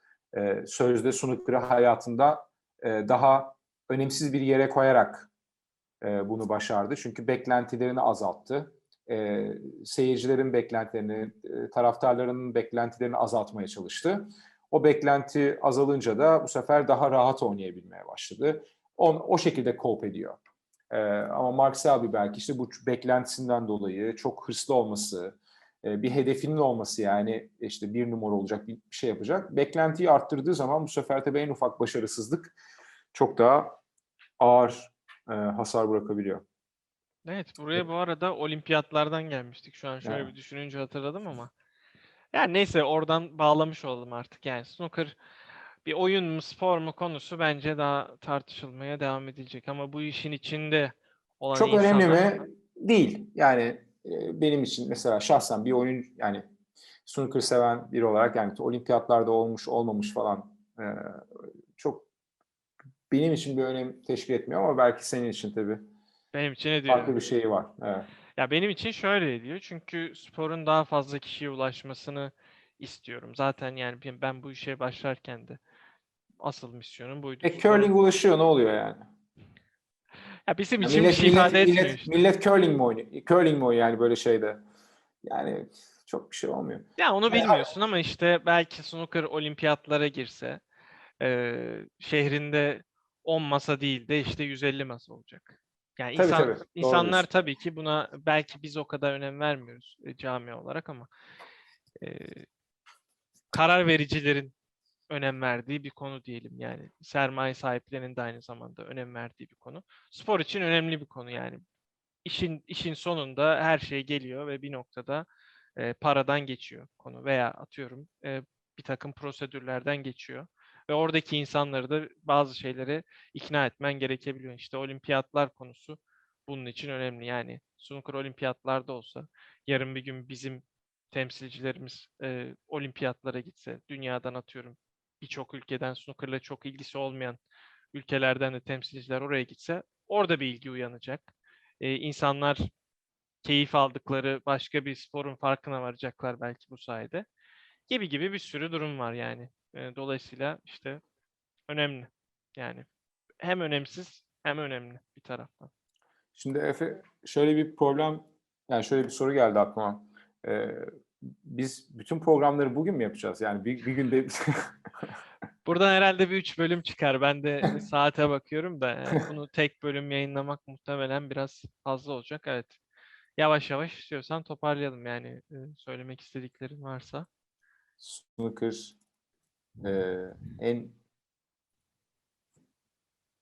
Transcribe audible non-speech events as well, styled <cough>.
E, sözde snooker'ı hayatında e, daha önemsiz bir yere koyarak e, bunu başardı. Çünkü beklentilerini azalttı. E, seyircilerin beklentilerini, e, taraftarların beklentilerini azaltmaya çalıştı. O beklenti azalınca da bu sefer daha rahat oynayabilmeye başladı. O, o şekilde cope ediyor. E, ama Mark Selby belki işte bu beklentisinden dolayı çok hırslı olması, e, bir hedefinin olması yani işte bir numara olacak, bir şey yapacak. Beklentiyi arttırdığı zaman bu sefer tabii en ufak başarısızlık çok daha ağır e, hasar bırakabiliyor. Evet, buraya bu arada olimpiyatlardan gelmiştik. Şu an şöyle Yani. bir düşününce hatırladım ama. Yani neyse oradan bağlamış oldum artık. Yani snooker bir oyun mu spor mu konusu bence daha tartışılmaya devam edilecek ama bu işin içinde olan Çok önemli insanlar mi? Değil. Yani e, benim için mesela şahsen bir oyun yani snooker seven biri olarak yani olimpiyatlarda olmuş olmamış falan e, çok benim için bir önem teşkil etmiyor ama belki senin için tabii benim için ediyor. farklı bir şeyi var. Evet. Ya benim için şöyle ediyor. Çünkü sporun daha fazla kişiye ulaşmasını istiyorum. Zaten yani ben- bu işe başlarken de asıl misyonum buydu. E curling ulaşıyor ne oluyor yani? Ya bizim Ya için bir millet, şey ifade millet, etmiyor millet, işte. millet curling mi oynuyor? Curling mi oynuyor yani böyle şeyde? Yani çok bir şey olmuyor. Ya onu Hani- bilmiyorsun ama işte belki snooker olimpiyatlara girse eee, şehrinde 10 masa değil de işte 150 masa olacak. Yani Tabii, insan, tabii. Doğru insanlar diyorsun. tabii ki buna belki biz o kadar önem vermiyoruz e, cami olarak ama eee, karar vericilerin önem verdiği bir konu diyelim yani sermaye sahiplerinin de aynı zamanda önem verdiği bir konu. Spor için önemli bir konu yani. İşin işin sonunda her şey geliyor ve bir noktada e, paradan geçiyor konu veya atıyorum e, bir takım prosedürlerden geçiyor ve oradaki insanları da bazı şeylere ikna etmen gerekebiliyor. İşte olimpiyatlar konusu bunun için önemli. Yani snooker olimpiyatlarda olsa yarın bir gün bizim temsilcilerimiz e, olimpiyatlara gitse dünyadan atıyorum birçok ülkeden snooker'la çok ilgisi olmayan ülkelerden de temsilciler oraya gitse orada bir ilgi uyanacak. E, insanlar keyif aldıkları başka bir sporun farkına varacaklar belki bu sayede. Gibi gibi bir sürü durum var yani. E, dolayısıyla işte önemli. Yani hem önemsiz hem önemli bir taraftan. Şimdi Efe şöyle bir problem yani şöyle bir soru geldi aklıma. Ee, biz bütün programları bugün mü yapacağız? Yani bir, bir günde <laughs> Buradan herhalde bir üç bölüm çıkar. Ben de <laughs> saate bakıyorum da yani bunu tek bölüm yayınlamak muhtemelen biraz fazla olacak. Evet. Yavaş yavaş istiyorsan toparlayalım yani e, söylemek istediklerin varsa. snooker e, en